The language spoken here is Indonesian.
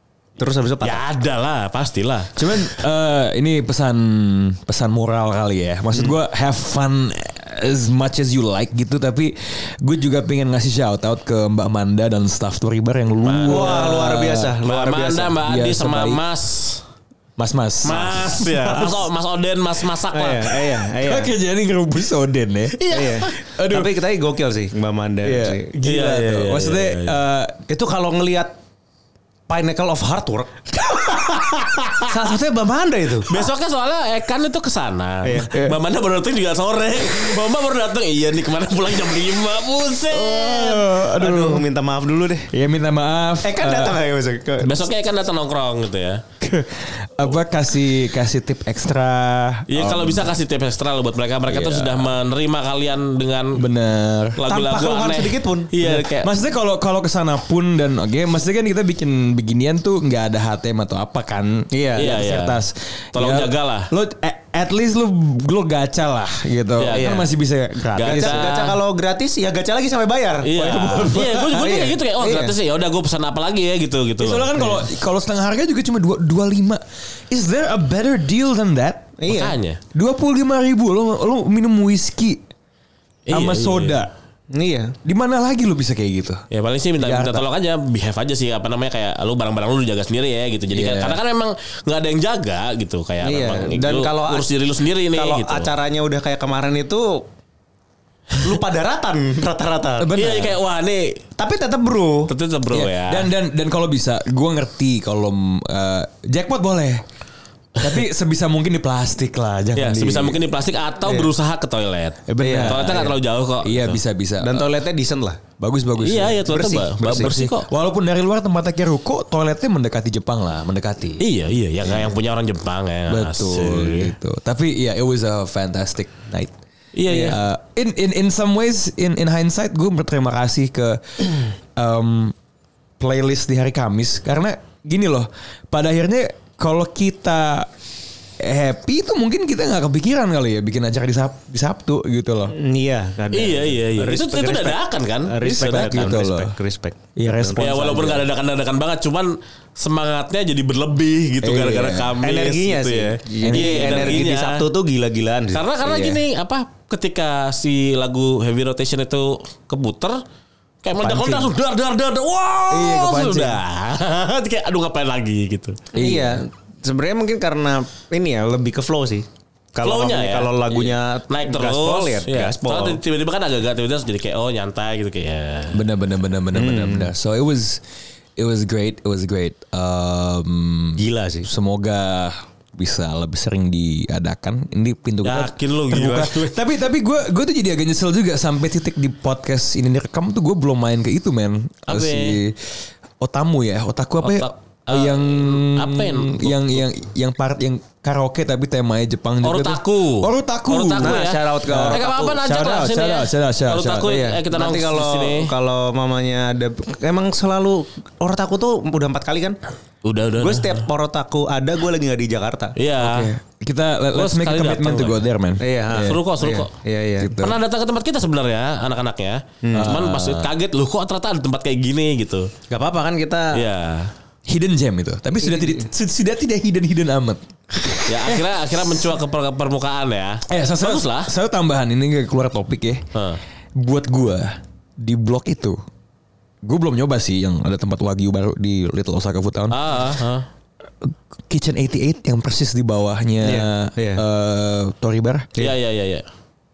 Terus habis Ya itu patah. ada lah, pastilah. cuman eh, ini pesan pesan moral kali ya. Maksud gua have fun as much as you like gitu tapi gue juga pengen ngasih shout out ke Mbak Manda dan staff Tori Bar yang luar Ya. Wah luar biasa. Mbak Luar biasa. Amanda, Mbak Biasa Adi sama baik. Mas mas-mas. Mas ya. Mas, Mas Oden, Mas Masak Iya, lah. iya, iya. Oke jadi ngerebus Oden ya. Iya. Tapi kita gokil sih Mbak Manda sih. Iya, gila Iya, iya, tuh. iya, Maksudnya iya, eh, Itu kalau ngelihat Pinnacle of Hard Work Salah satunya Mbak Manda itu. Besoknya soalnya Ekan itu kesana Mbak Manda baru datang juga sore Mbak Manda baru datang Iya nih kemana pulang jam 5 Buset Oh. aduh. minta maaf dulu deh. Ya minta maaf. Eh kan datang ya besok. Ke- Besoknya Ekan datang nongkrong gitu ya Eh, apa kasih kasih tip ekstra. Iya kalau bisa kasih tips ekstra loh buat mereka Mereka tuh sudah menerima kalian dengan Bener. Lagu-lagu Tanpa keluhan aneh sedikit pun. Iya kayak Maksudnya kalau kalau kesana pun dan oke, maksudnya kan kita bikin beginian tuh nggak ada HTM atau apa kan? Iya, Iya, iya. Kertas. Tolong jagalah. Ya, Lo a- at least lo lo gacha lah gitu. Iya, kan iya. masih bisa gratis. Gacha, Gacha. gacha kalau gratis ya gacha lagi sampai bayar. Iya, iya, gue juga kayak Iya. gitu kayak oh Iya. gratis ya, udah gue pesan apa lagi ya gitu gitu. Ya, soalnya kan kalau kalau setengah harga juga cuma dua dua lima. Is there a better deal than that? Makanya. Dua puluh lima ribu lo lo minum whisky Iya, iya, sama soda. Iya. Di mana lagi lo bisa kayak gitu? Ya paling sih minta, Jakarta. minta tolong aja behave aja sih apa namanya kayak lu barang-barang lu jaga sendiri ya gitu. Jadi Iya. kayak- karena kan memang nggak ada yang jaga gitu kayak Iya. memang Dan lu kalau urus diri lu sendiri nih Kalau gitu. acaranya udah kayak kemarin itu lupa daratan rata-rata. Benar. Iya kayak wah nih Tapi tetap bro. tentu tetep bro Iya. ya. Dan dan dan kalau bisa, gue ngerti kalau mm, eh, jackpot boleh, tapi sebisa mungkin di plastik lah, jangan ya di. sebisa mungkin di plastik atau berusaha ke toilet. Iya. Iya, Eh, benar. Toiletnya nggak terlalu jauh kok. Iya gitu. bisa bisa. Dan toiletnya decent lah. bagus bagus. Iya iya toiletnya Bersih, ba- ba- bersih, kok. Walaupun dari luar tempatnya kayak ruko, toiletnya mendekati Jepang lah, mendekati. Iya iya ya nggak yang punya orang Jepang ya. Betul Asik. gitu. Tapi ya it was a fantastic night. Iya, iya. Uh, in in in some ways in in hindsight gue berterima kasih ke um, playlist di hari Kamis karena gini loh pada akhirnya kalau kita happy itu mungkin kita nggak kepikiran kali ya bikin acara di, Sab- di Sabtu gitu loh. Iya. Iya iya iya. Itu itu dadakan kan. Respect, Respect gitu loh. respect, respect. Ya respons. Ya walaupun gak dadakan-dadakan banget cuman semangatnya jadi berlebih gitu Iya. gara-gara Kamis Energinya gitu sih. ya. Iya, energi di Sabtu tuh gila-gilaan sih. Karena kan- karena Iya. gini apa ketika si lagu Heavy Rotation itu keputer kayak meledak-ledak langsung dar dar dar dar. Wow, Iya, kepancing. sudah. kayak aduh ngapain lagi gitu. Iya. Sebenarnya mungkin karena ini ya lebih ke flow sih. Kalau Flow-nya ya. kalau lagunya Naik terus. gaspol ya, Iya. gaspol. Soalnya tiba-tiba kan agak-agak tiba-tiba jadi kayak oh nyantai gitu kayak. ya. Bener bener bener bener bener bener. Hmm. So it was it was great it was great. Um, Gila sih. Semoga bisa lebih sering diadakan. Ini pintu kita Yakin lu gila. terbuka. tapi tapi gue gue tuh jadi agak nyesel juga sampai titik di podcast ini direkam tuh gue belum main ke itu men. Apa ya? Si Otamu ya, otaku apa ya? Otak- eh, yang apa ya? yang yang yang part yang karaoke tapi temanya Jepang juga Orutaku. tuh. Orutaku. Orutaku Nah, ya. shout out ke Eh, Orutaku. apa-apa ajak Shout lah out, sini shout ya. out, shout out, shout out. Orutaku Iya. eh, kita Nanti nongkrong kalau di sini. kalau mamanya ada emang selalu orotaku tuh udah empat kali kan? Udah udah. Gue udah. setiap orotaku ada gue lagi nggak di Jakarta. Iya. Oke, Kita let- let's Gua make a sekali commitment to datang, go there man. Iya. Seru kok, seru Iya, kok. Iya iya. Gitu. Pernah datang ke tempat kita sebenarnya anak-anaknya. Hmm. Cuman pas Ah. kaget loh kok ternyata ada tempat kayak gini gitu. Gak apa-apa kan kita. Ah. Iya. Hidden gem itu. Tapi sudah tidak sudah tidak hidden hidden amat. Ya akhirnya akhirnya mencuat ke per- permukaan ya. Eh, saya, Bagus lah. Saya tambahan ini nggak keluar topik ya. Heeh. Buat gua di blog itu, gua belum nyoba sih yang ada tempat wagyu baru di Little Osaka Food Town. Ah, ah, ah. Kitchen 88 yang persis di bawahnya Iya, iya. eh, Tory Bar. Iya iya iya. iya.